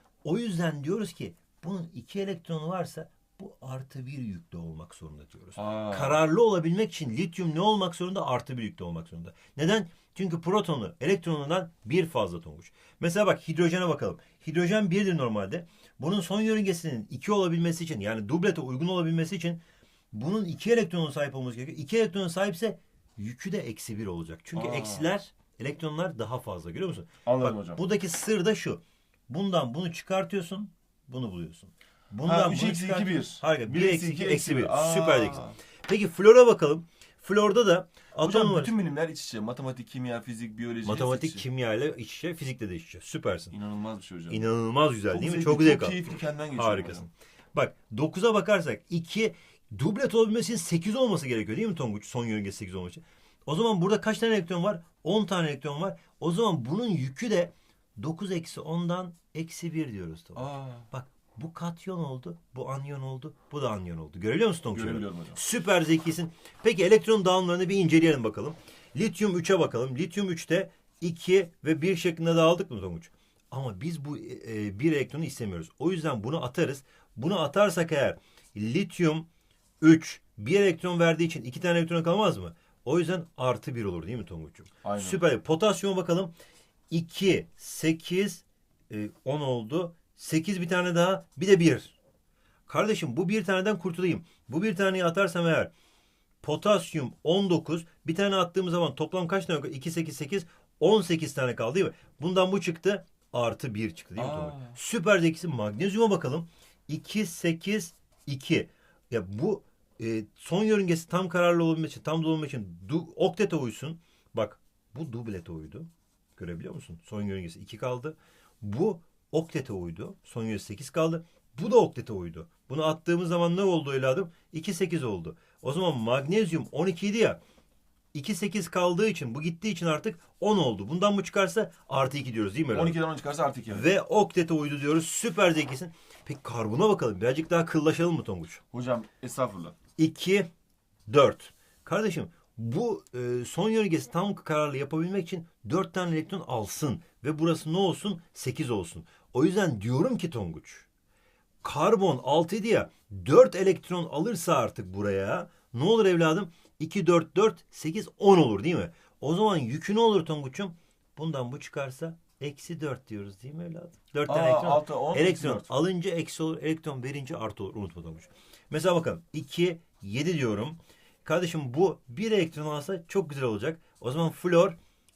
O yüzden diyoruz ki bunun 2 elektronu varsa bu artı bir yüklü olmak zorunda diyoruz. Aa. Kararlı olabilmek için lityum ne olmak zorunda? Artı bir yüklü olmak zorunda. Neden? Çünkü protonu elektronundan bir fazla tonguç. Mesela bak hidrojene bakalım. Hidrojen birdir normalde. Bunun son yörüngesinin iki olabilmesi için yani dublete uygun olabilmesi için bunun iki elektronun sahip olması gerekiyor. İki elektronun sahipse yükü de eksi bir olacak. Çünkü Aa. eksiler elektronlar daha fazla görüyor musun? Anladım Bak, hocam. Buradaki sır da şu. Bundan bunu çıkartıyorsun. Bunu buluyorsun. Bundan Ha, üç bunu eksi iki, çıkartıyorsun. bir. Harika. Bir 1 eksi eksi iki, 2 eksi eksi 1. bir. Aa. Süper zekisin. Peki flora bakalım. Florda da atom Hocam bütün bilimler iç içe. Matematik, kimya, fizik, biyoloji. matematik, iç kimya ile iç içe, fizikle de iç içe. Süpersin. İnanılmaz bir şey hocam. İnanılmaz güzel değil mi? zevkli, Çok zevk Çok keyifli kendinden geçiyor. Harikasın. hocam. Bak 9'a bakarsak 2 dublet olabilmesi için 8 olması gerekiyor değil mi Tonguç? Son yörünge 8 olması için. O zaman burada kaç tane elektron var? 10 tane elektron var. O zaman bunun yükü de 9 eksi 10'dan eksi 1 diyoruz. Tonguç. Bak bu katyon oldu, bu anyon oldu, bu da anyon oldu. Görebiliyor musun Tonguç? Görebiliyorum hocam. Süper zekisin. Peki elektron dağılımlarını bir inceleyelim bakalım. Lityum 3'e bakalım. Lityum 3'te 2 ve 1 şeklinde dağıldık mı Tonguç? Ama biz bu e, bir elektronu istemiyoruz. O yüzden bunu atarız. Bunu atarsak eğer lityum 3 bir elektron verdiği için iki tane elektron kalmaz mı? O yüzden artı 1 olur değil mi Tonguç'um? Aynen. Süper. Potasyuma bakalım. 2, 8, e, 10 oldu. 8 bir tane daha. Bir de 1. Kardeşim bu bir taneden kurtulayım. Bu bir taneyi atarsam eğer potasyum 19 bir tane attığımız zaman toplam kaç tane? 2, 8, 8 18 tane kaldı değil mi? Bundan bu çıktı. Artı 1 çıktı değil mi? Aa. Tonguç? Süper zekisi magnezyuma bakalım. 2, 8, 2. Ya bu e, son yörüngesi tam kararlı olabilmek için, tam dolu için du, oktete uysun. Bak bu dublete uydu. Görebiliyor musun? Son yörüngesi 2 kaldı. Bu oktete uydu. Son yörüngesi 8 kaldı. Bu da oktete uydu. Bunu attığımız zaman ne oldu evladım? 2, 8 oldu. O zaman magnezyum 12 idi ya. 2, 8 kaldığı için bu gittiği için artık 10 oldu. Bundan bu çıkarsa artı 2 diyoruz değil mi? evladım? 12'den 10 çıkarsa artı 2. Ve oktete uydu diyoruz. Süper zekisin. Peki karbona bakalım. Birazcık daha kıllaşalım mı Tonguç? Hocam estağfurullah. 2, 4. Kardeşim bu e, son yörüngesi tam kararlı yapabilmek için 4 tane elektron alsın. Ve burası ne olsun? 8 olsun. O yüzden diyorum ki Tonguç. Karbon 6 idi ya 4 elektron alırsa artık buraya ne olur evladım? 2, 4, 4, 8, 10 olur değil mi? O zaman yükü ne olur Tonguç'um? Bundan bu çıkarsa eksi 4 diyoruz değil mi evladım? 4 tane Aa, elektron. altı, on, eksi elektron dört. alınca eksi olur, elektron verince artı olur. Unutma Tonguç. Mesela bakın 2, 7 diyorum. Kardeşim bu bir elektron alsa çok güzel olacak. O zaman flor